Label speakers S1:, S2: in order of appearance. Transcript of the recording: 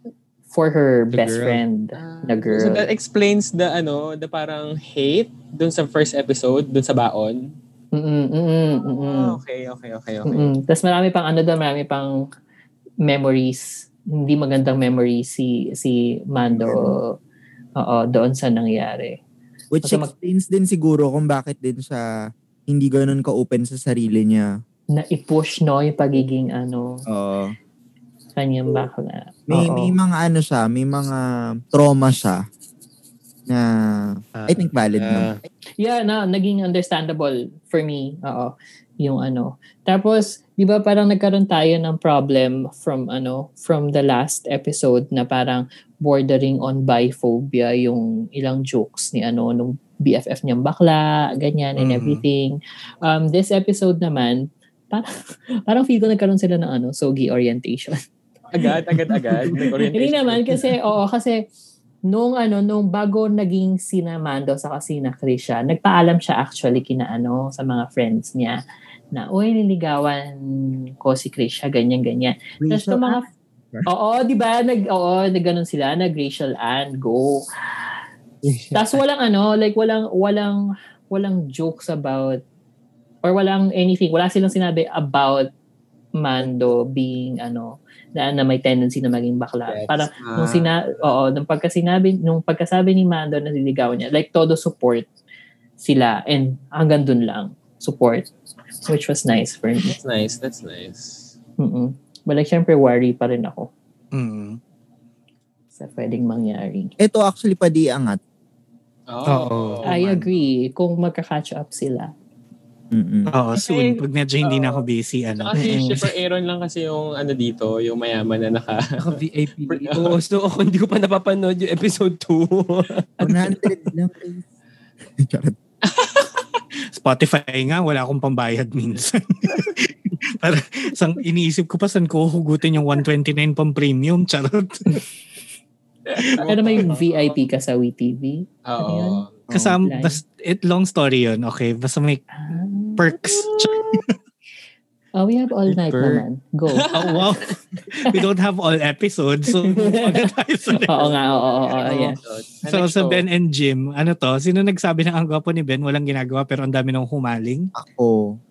S1: for her
S2: The
S1: best
S2: girl.
S1: friend na girl.
S3: So that explains the ano, the parang hate dun sa first episode, dun sa baon.
S1: Mm-mm, mm-mm, mm-mm.
S3: Ah, okay, okay, okay, okay.
S1: Mm-mm. Tapos marami pang ano doon, marami pang memories, hindi magandang memories si si Mando oo, doon sa nangyari.
S4: Which
S1: Basta mag-
S4: explains din siguro kung bakit din siya hindi ganun ka-open sa sarili niya.
S1: Na i-push no yung pagiging ano,
S4: Oo.
S1: kanyang bakla.
S4: May,
S1: Oo.
S4: may mga ano siya, may mga trauma siya na I think valid
S2: Ah.
S4: naman.
S1: Yeah, na naging understandable for me. Oo. Yung ano. Tapos, 'di ba parang nagkaroon tayo ng problem from ano, from the last episode na parang bordering on biphobia yung ilang jokes ni ano nung BFF niyang bakla, ganyan and
S5: Mhm.
S1: everything. Um this episode naman parang, parang feel ko nagkaroon sila ng ano, sogi orientation.
S3: Agad, agad, agad.
S1: Hindi
S3: Nag-orientation.
S1: naman kasi oo kasi nung ano nung bago naging sina Mando sa kasina Krisha, nagpaalam siya actually kina ano sa mga friends niya na uy niligawan ko si Krisha ganyan ganyan. Tapos
S4: Racial
S1: yung mga Oo, di ba? Nag oo, nagganon sila, nag racial and go. Tapos walang ano, like walang walang walang jokes about or walang anything. Wala silang sinabi about Mando being ano na, na may tendency na maging bakla. Parang nung sina oo, nung pagka sinabi nung pagkasabi ni Mando na siligawan niya, like todo support sila and hanggang dun lang support which was nice for me.
S3: That's nice, that's nice.
S1: Mm. But like syempre worry pa rin ako
S5: Mm.
S1: sa pwedeng mangyari.
S4: Ito actually pa di angat.
S3: Oh.
S1: I agree kung magka-catch up sila.
S4: Mm-mm.
S5: Oo, soon.
S3: Kasi-
S5: Pag medyo hindi na ako
S3: oo.
S5: busy, ano.
S3: Saka si
S1: Mm-mm.
S3: Shipper Aaron lang kasi yung ano dito, yung mayaman na naka...
S2: Ako VIP. Oo, Oh, so ako hindi ko pa napapanood yung episode 2.
S1: Ano?
S4: 100 lang. please. Charot.
S5: Spotify nga, wala akong pambayad minsan. Para, sang, iniisip ko pa, saan ko hugutin yung 129 pang premium, charot.
S1: Ano E Pero may VIP ka sa WeTV.
S3: Oo.
S5: Kasama,
S1: Live.
S5: bas, it long story yun, okay? Basta may
S1: Ah.
S5: perks.
S1: Oh, we have all night
S2: Super.
S1: naman. Go.
S5: Oh, wow. We don't have all episodes, so maganda tayo sa next.
S1: oo nga, oo, oo, oo, yeah.
S5: So, sa Ben and Jim, ano to? Sino nagsabi na ang gwapo ni Ben, walang ginagawa pero ang dami ng humaling?
S4: Ako.